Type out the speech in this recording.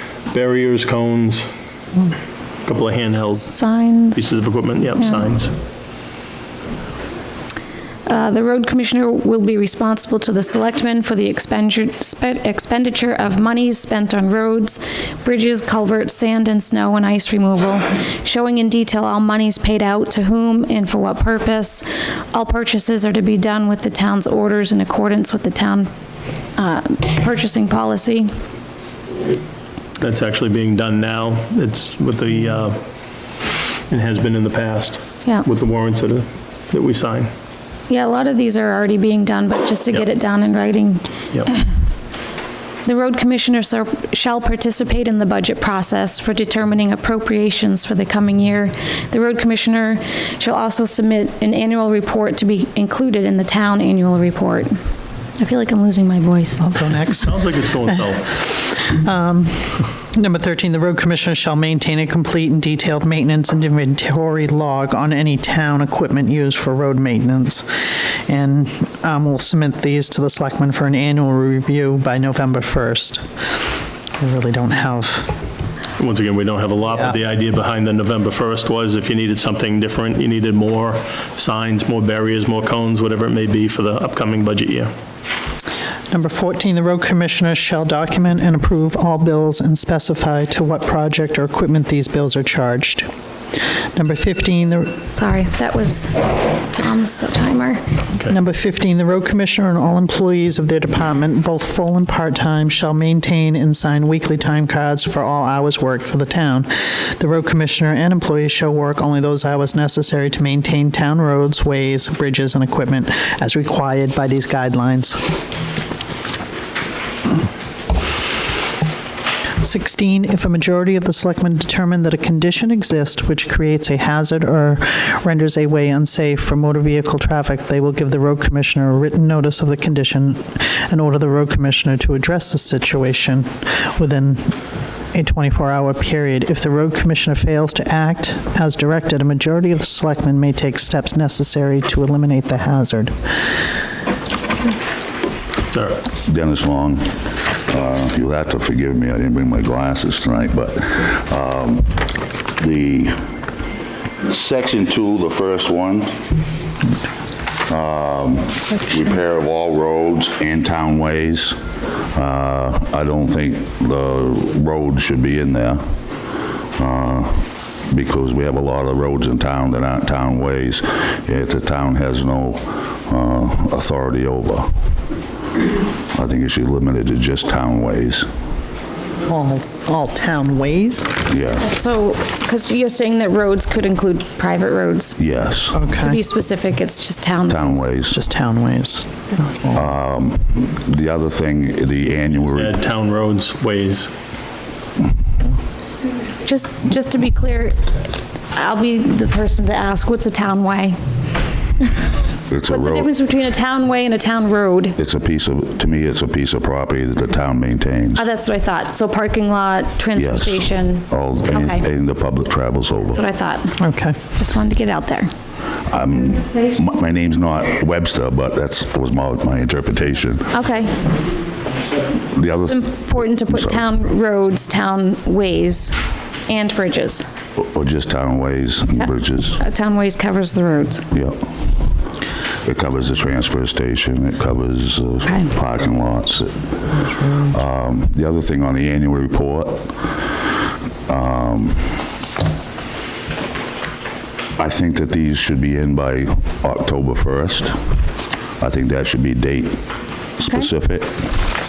barriers, cones, a couple of handheld Signs. pieces of equipment, yep, signs. Uh, The road commissioner will be responsible to the selectmen for the expenditure- spe- expenditure of monies spent on roads, bridges, culverts, sand and snow and ice removal, showing in detail all monies paid out to whom and for what purpose. All purchases are to be done with the town's orders in accordance with the town uh, purchasing policy. That's actually being done now. It's with the, uh, and has been in the past. Yeah. With the warrants that, are- that we sign. Yeah, a lot of these are already being done, but just to get Yep. it down in writing, Yep, The road commissioner ser- shall participate in the budget process for determining appropriations for the coming year. The road commissioner shall also submit an annual report to be included in the town annual report. I feel like I'm losing my voice. I'll go next. sounds like it's going south. Number 13, the road commissioner shall maintain a complete and detailed maintenance and inventory log on any town equipment used for road maintenance. And um, we'll submit these to the selectmen for an annual review by November 1st. We really don't have, Once again, we don't have a lot, but the idea behind the November 1st was if you needed something different, you needed more signs, more barriers, more cones, whatever it may be for the upcoming budget year. number 14, the road commissioner shall document and approve all bills and specify to what project or equipment these bills are charged. Number 15, the Sorry, that was Tom's timer. Number 15, the road commissioner and all employees of their department, both full and part-time, shall maintain and sign weekly time cards for all hours worked for the town. The road commissioner and employees shall work only those hours necessary to maintain town roads, ways, bridges, and equipment as required by these guidelines. 16, if a majority of the selectmen determine that a condition exists which creates a hazard or renders a way unsafe for motor vehicle traffic, they will give the road commissioner a written notice of the condition and order the road commissioner to address the situation within a 24-hour period. If the road commissioner fails to act as directed, a majority of the selectmen may take steps necessary to eliminate the hazard. Sir, Dennis Long. Uh, You'll have to forgive me, I didn't bring my glasses tonight, but um, the section two, the first one, um, repair of all roads and townways, uh, I don't think the road should be in there uh, because we have a lot of roads in town that aren't townways, yet the town has no uh, authority over. I think it should be limited to just townways. All, all town ways? Yeah, So, because you're saying that roads could include private roads. yes, To be Okay, specific, it's just town. townways. just town ways. The other thing, the annual, re- add town roads, ways. Just, just to be clear, I'll be the person to ask, what's a townway? it's a What's the road, difference between a townway and a town road? it's a piece of, to me, it's a piece of property that the town maintains. Oh, that's what I thought. So parking lot, transfer Yes. station. All, and Okay. and the public travels That's what over. I thought. Okay. Just wanted to get out there. My my name's not Webster, but that's, was my, my interpretation. Okay. The other, th- Important to put Sorry. town roads, town ways, and bridges. or just townways and bridges, Uh, Town ways covers the roads. yeah. It covers the transfer station, it covers uh, Okay. parking lots. it- Um, The other thing on the annual report, um, I think that these should be in by October 1st. I think that should be date specific.